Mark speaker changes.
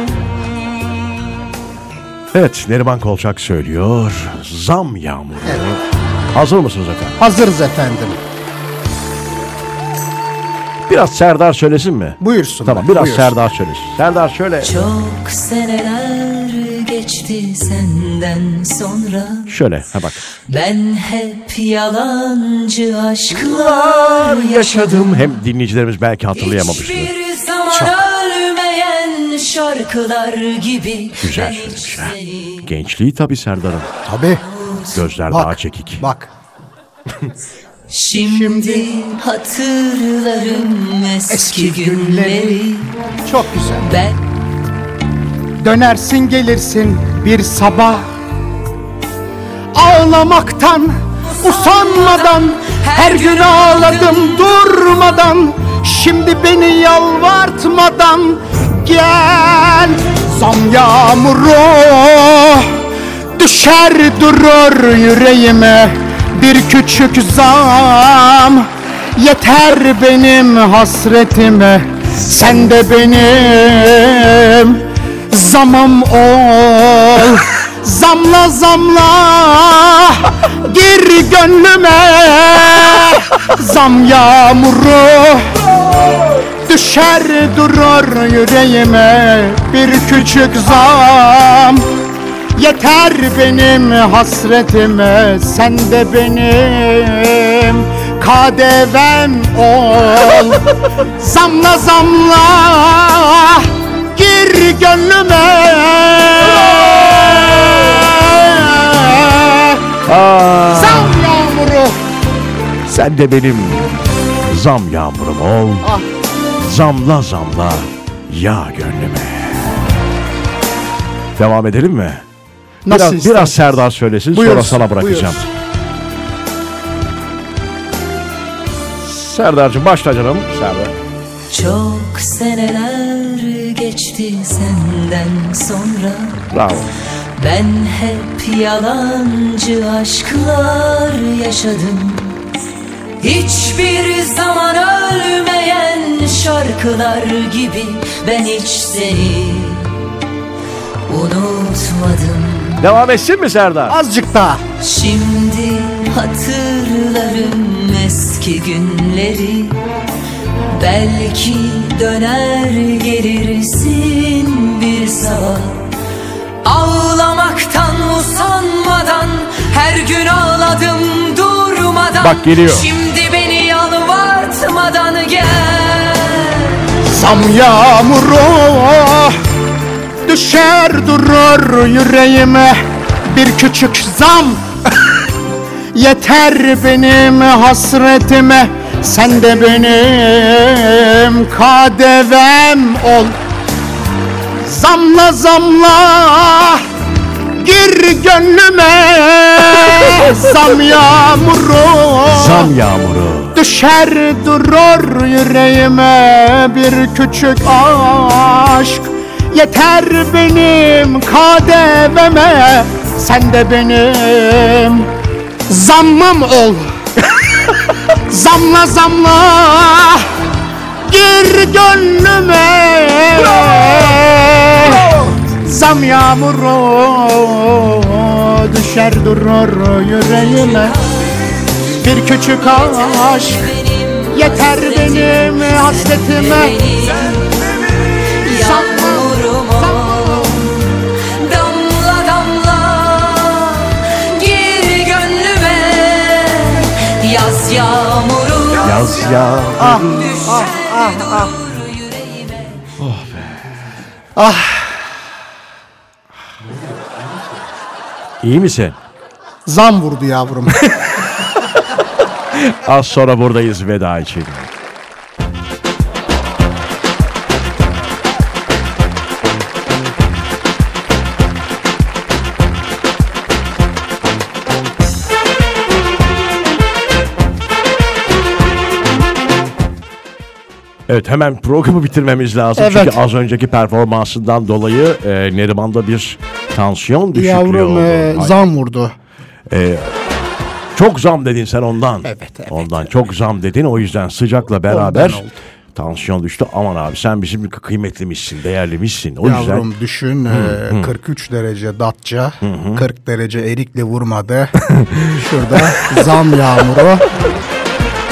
Speaker 1: Evet Neriman Kolçak söylüyor. Zam yağmuru. Hazır mısınız efendim?
Speaker 2: Hazırız efendim.
Speaker 1: Biraz Serdar söylesin mi?
Speaker 2: Buyursun.
Speaker 1: Tamam
Speaker 2: be,
Speaker 1: biraz
Speaker 2: buyursun.
Speaker 1: Serdar söylesin. Serdar şöyle
Speaker 3: Çok seneler geçti senden sonra
Speaker 1: şöyle ha bak.
Speaker 3: Ben hep yalancı aşklar
Speaker 1: Yaşadım hem dinleyicilerimiz belki hatırlayamamıştır.
Speaker 3: Hiçbir zaman ölmeyen şarkılar gibi
Speaker 1: Güzel
Speaker 3: ben hiç
Speaker 1: söylemiş ha.
Speaker 3: seni
Speaker 1: Gençliği tabii Serdar'ın.
Speaker 2: Tabii.
Speaker 1: Gözler
Speaker 2: Bak.
Speaker 1: daha çekik.
Speaker 2: Bak.
Speaker 3: Şimdi, hatırlarım eski,
Speaker 2: Eski
Speaker 3: günleri
Speaker 2: günleri. Çok güzel.
Speaker 3: Ben
Speaker 2: Dönersin gelirsin bir sabah Ağlamaktan usanmadan Her gün ağladım durmadan Şimdi beni yalvartmadan Gel zam yağmuru Düşer durur yüreğime Bir küçük zam Yeter benim hasretime Sen de benim Zamım ol Zamla zamla Gir gönlüme Zam yağmuru Düşer durur yüreğime Bir küçük zam Yeter benim hasretime Sen de benim KDV'm ol Zamla zamla Gir gönlüme
Speaker 1: Aa,
Speaker 2: Zam yağmuru
Speaker 1: sen de benim zam yağmurum ol. Zamla zamla yağ gönlüme. Devam edelim mi? Biraz,
Speaker 2: istersen.
Speaker 1: biraz Serdar söylesin sonra
Speaker 2: Buyursun,
Speaker 1: sana bırakacağım.
Speaker 2: buyursun.
Speaker 1: Serdar'cığım başla canım. Serdar.
Speaker 3: çok seneler geçti senden sonra
Speaker 1: Bravo.
Speaker 3: Ben hep yalancı aşklar yaşadım Hiçbir zaman ölmeyen şarkılar gibi Ben hiç seni unutmadım
Speaker 1: Devam etsin mi Serdar?
Speaker 2: Azıcık daha
Speaker 3: Şimdi hatırlarım eski günleri Belki döner gelirsin bir sabah Ağlamaktan usanmadan Her gün ağladım durmadan
Speaker 1: Bak geliyor.
Speaker 3: Şimdi beni yalvartmadan gel
Speaker 2: Zam yağmuru Düşer durur yüreğime Bir küçük zam Yeter benim hasretime Sen de benim KDV'm ol Zamla zamla Gir gönlüme Zam yağmuru
Speaker 1: Zam yağmuru.
Speaker 2: Düşer durur yüreğime bir küçük aşk Yeter benim kadememe Sen de benim zammım ol Zamla zamla Gir gönlüme Zam yağmuru Düşer durur yüreğime Bir küçük aşk
Speaker 3: benim
Speaker 2: Yeter
Speaker 3: hasretim,
Speaker 2: benim hasretime
Speaker 3: Yağmurum ol Damla damla Gir gönlüme Yaz yağmuru
Speaker 1: Yaz ya.
Speaker 3: Düşer durur yüreğime
Speaker 1: İyi misin?
Speaker 2: Zam vurdu yavrum
Speaker 1: Az sonra buradayız veda için. Evet hemen programı bitirmemiz lazım.
Speaker 2: Evet.
Speaker 1: Çünkü az önceki performansından dolayı e, Neriman'da bir tansiyon düşüklüğü
Speaker 2: Yavrum
Speaker 1: oldu.
Speaker 2: e,
Speaker 1: Ay,
Speaker 2: zam vurdu
Speaker 1: çok zam dedin sen ondan.
Speaker 2: Evet, evet.
Speaker 1: Ondan çok zam dedin o yüzden sıcakla beraber
Speaker 2: Ondan oldu.
Speaker 1: tansiyon düştü. Aman abi sen bizim kıymetlimişsin, değerlimişsin. O
Speaker 2: Yavrum
Speaker 1: yüzden
Speaker 2: düşün e, 43 derece datça 40 derece erikle vurmadı Şurada zam yağmuru